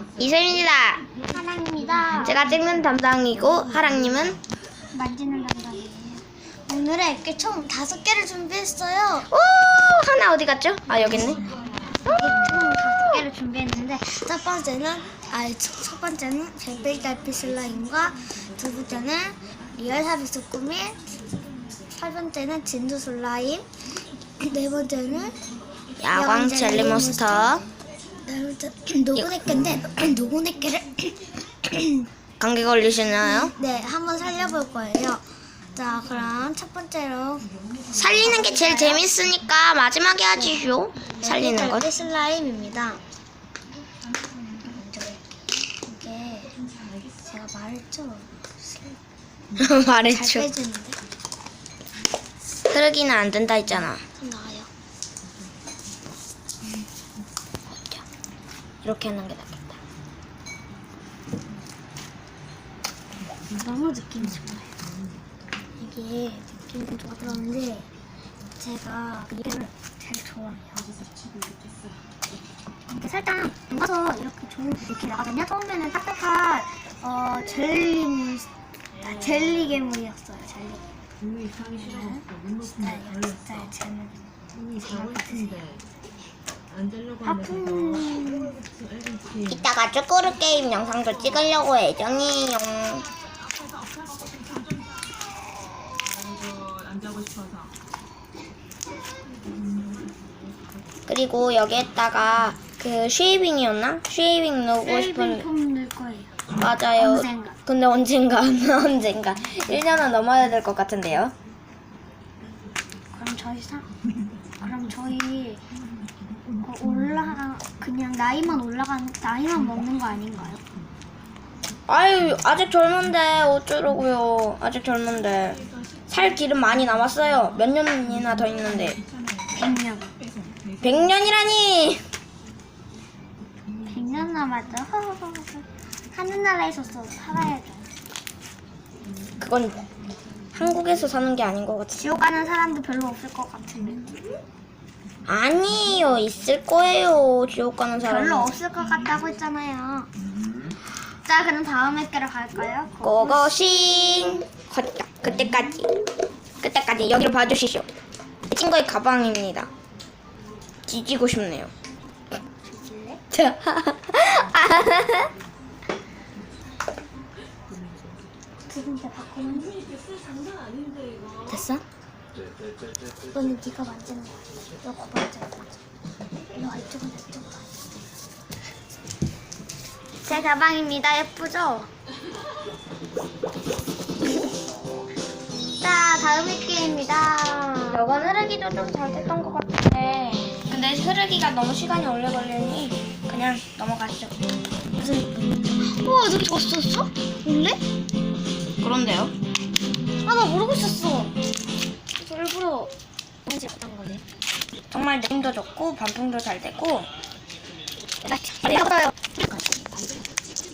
이쌤입니다. 하랑입니다. 제가 찍는 담당이고 하랑님은 만지는 담당이에요. 오늘은 이렇게 총 다섯 개를 준비했어요. 오 하나 어디 갔죠? 아 여기 있네. 총 다섯 개를 준비했는데 첫 번째는 아첫 첫 번째는 별빛 달빛 슬라임과 두 번째는 리얼 사비스 꾸미 세 번째는 진주 슬라임 네 번째는 야광 젤리 몬스터. 네 노고네께인데 노고네께를 감기 걸리시나요? 네 한번 살려볼 거예요. 자 그럼 첫 번째로 살리는 게 제일 재밌으니까 마지막에 하지쇼. 살리는 걸. 달빛 슬라임입니다. 이게 제가 말했죠. 잘 말했죠. 흐르기는 안 된다 했잖아. 좀 나아요. 이렇게 하는 게 낫겠다. 너무 느낌이 좋아요. 이게 느낌이 좋아 그러는데 제가 이거를 제일 좋아해요. 이렇게 살짝 녹아서 이렇게 좋은 이렇게 나거든요. 처음에는 딱딱한 어 젤리 물 아, 젤리 괴물이었어요. 젤리. 진짜 이거 진짜 재물. 정말 하품 이따가 쭈꾸루 게임 영상도 찍으려고 예정이에요. 그리고 여기에다가 그 쉐이빙이었나? 쉐이빙 넣고 싶은 셀빙 넣을 거예요. 맞아요. 언젠가. 근데 언젠가 언젠가 1년은 넘어야 될 것 같은데요. 저희 사 그럼 저희 어, 올라가 그냥 나이만 올라가는 나이만 먹는 거 아닌가요? 아유 아직 젊은데 어쩌려고요. 아직 젊은데 살 기름 많이 남았어요. 몇 년이나 더 있는데 100년. 100년이라니. 100년 남았죠. 하늘나라에서 서 살아야죠. 그건 한국에서 사는 게 아닌 것 같아. 지옥 가는 사람도 별로 없을 것 같은데. 아니에요. 있을 거예요. 지옥 가는 사람. 별로 없을 것 같다고 했잖아요. 자, 그럼 다음 학교로 갈까요? 고고싱. 헛다. 그때까지. 그때까지 여기로 봐주시죠. 제 친구의 가방입니다. 뒤지고 싶네요. 주실래? 자. 두 번째 바꾸면 됐어? 이거는 네가 만지는 거야. 이거 먼저 만져. 이거 이쪽은 이쪽으로. 제 가방입니다. 예쁘죠? 자, 다음 학교입니다. 이건 흐르기도 좀 잘 됐던 것 같은데 근데 흐르기가 너무 시간이 오래 걸리니 그냥 넘어가시죠 무슨 우와, 너 줬었어? 원래? 그런데요? 아, 나 모르고 있었어. 저 일부러 뭔지 어떤 거지? 정말 느낌도 좋고 반풍도 잘 되고 내가 봐요.